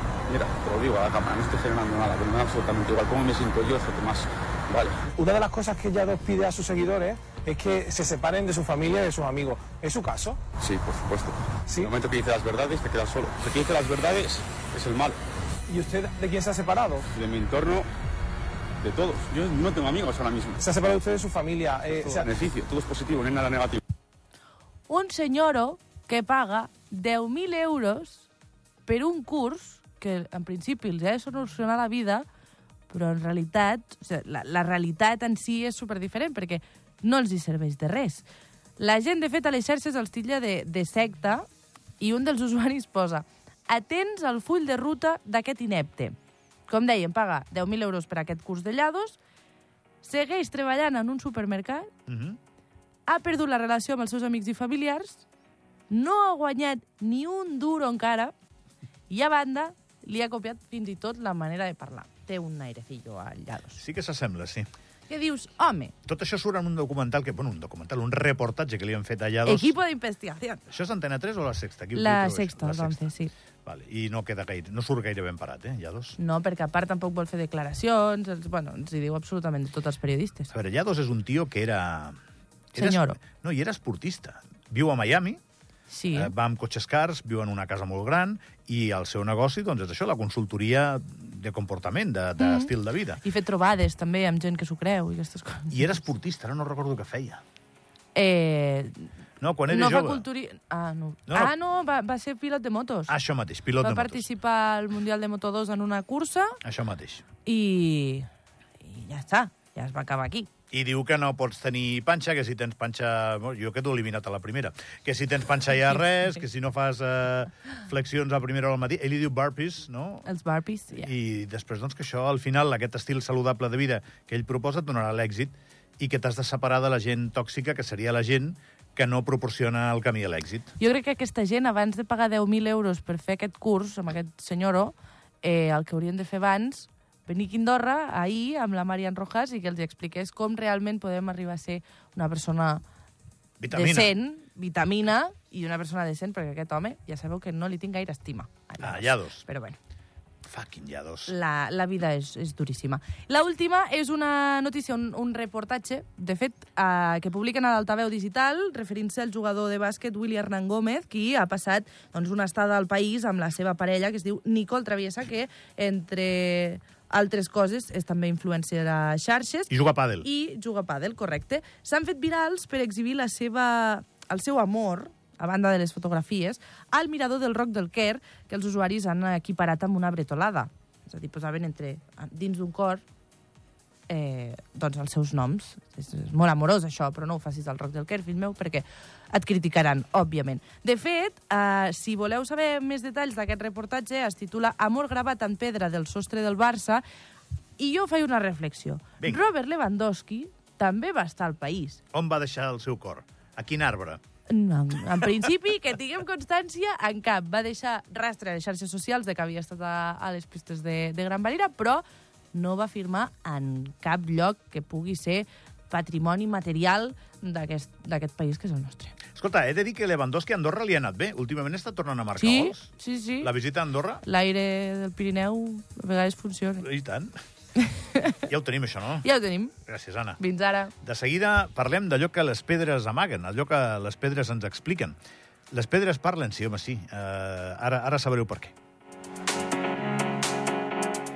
Mira, te lo digo a la cámara, no estoy generando nada, pero me da absolutamente igual. ¿Cómo me siento yo es lo que más vale? Una de las cosas que YA2 pide a sus seguidores es que se separen de su familia y de sus amigos. ¿Es su caso? Sí, por supuesto. Sí. En el momento que dices las verdades, te quedas solo. Si te dice las verdades, es el malo. ¿Y usted de quién se ha separado? De mi entorno, de todos. Yo no tengo amigos ahora mismo. Se ha separado usted de su familia. eh, Todo se ha- beneficio, todo es positivo, no hay nada negativo. un senyoro que paga 10.000 euros per un curs que en principi els ha de solucionar la vida, però en realitat, o sigui, la, la realitat en si és superdiferent perquè no els hi serveix de res. La gent, de fet, a les xarxes els titlla de, de secta i un dels usuaris posa atents al full de ruta d'aquest inepte. Com dèiem, paga 10.000 euros per aquest curs de llados, segueix treballant en un supermercat Mm -hmm. ha perdut la relació amb els seus amics i familiars, no ha guanyat ni un duro encara i, a banda, li ha copiat fins i tot la manera de parlar. Té un airecillo al llados. Sí que s'assembla, sí. Què dius? Home, Tot això surt en un documental, que, bueno, un documental, un reportatge que li han fet allà dos... equipo de investigació. Això és Antena 3 o la Sexta? Qui, La qui ho trobes? sexta, el vam fer, sí. Vale. I no queda gaire, no surt gaire ben parat, eh, Llados? No, perquè a part tampoc vol fer declaracions, els, bueno, ens hi diu absolutament de tots els periodistes. A veure, Llados és un tio que era... Senyoro. No, i era esportista. Viu a Miami, Sí, eh, va amb cotxes cars, viu en una casa molt gran, i el seu negoci, doncs, és això, la consultoria de comportament, d'estil de, Mhm. de, estil de vida. i fer trobades també amb gent que s'ho creu i aquestes coses. I era esportista, ara no recordo què feia. Eh, No, quan era no va jove. culturi... Ah, no. No, no. Ah, no, va, va ser pilot de motos. Això mateix, pilot va de motos. participar al Mundial de Moto2 en una cursa Això mateix. i, i ja està, ja es va acabar aquí. I diu que no pots tenir panxa, que si tens panxa... Bueno, Jo quedo eliminat a la primera. Que si tens panxa ja res, que si no fas eh, flexions a primera hora al matí... Ell li diu burpees, no? Els barbies, ja. I... I després, doncs, que això, al final, aquest estil saludable de vida que ell proposa et donarà l'èxit i que t'has de separar de la gent tòxica, que seria la gent que no proporciona el camí a l'èxit. Jo crec que aquesta gent, abans de pagar 10.000 euros per fer aquest curs amb aquest senyoro, eh, el que haurien de fer abans, venir a Quindorra ahir amb la Marian Rojas i que els hi expliqués com realment podem arribar a ser una persona Vitamina. decent, vitamina, i una persona decent, perquè aquest home ja sabeu que no li tinc gaire estima. Ah, Llados. Però bueno. Fucking ja dos. la, la vida és, és duríssima. La última és una notícia, un, un reportatge, de fet, eh, que publiquen a l'Altaveu Digital, referint-se al jugador de bàsquet Willy Hernán Gómez, qui ha passat doncs, una estada al país amb la seva parella, que es diu Nicole Traviesa, que, entre altres coses, és també influencer a xarxes I juga a pàdel. i juga a pàdel, correcte. S'han fet virals per exhibir la seva, el seu amor, a banda de les fotografies, al mirador del Roc del Quer, que els usuaris han equiparat amb una bretolada. És a dir, posaven entre, dins d'un cor eh, doncs els seus noms. És, és molt amorós, això, però no ho facis al Roc del Quer, fill meu, perquè et criticaran, òbviament. De fet, eh, si voleu saber més detalls d'aquest reportatge, es titula Amor gravat en pedra del sostre del Barça, i jo faig una reflexió. Vinga. Robert Lewandowski també va estar al país. On va deixar el seu cor? A quin arbre? No, en, en principi, que tinguem constància, en cap va deixar rastre a les xarxes socials de que havia estat a, a les pistes de, de Gran Valira, però no va firmar en cap lloc que pugui ser patrimoni material d'aquest d'aquest país que és el nostre. Escolta, he de dir que Lewandowski a Andorra li ha anat bé. Últimament està tornant a marcar Sí, gols. sí, sí. La visita a Andorra? L'aire del Pirineu a vegades funciona. I tant. Ja ho tenim, això, no? Ja ho tenim. Gràcies, Anna. Fins ara. De seguida parlem d'allò que les pedres amaguen, allò que les pedres ens expliquen. Les pedres parlen, sí, home, sí. Uh, ara, ara sabreu per què.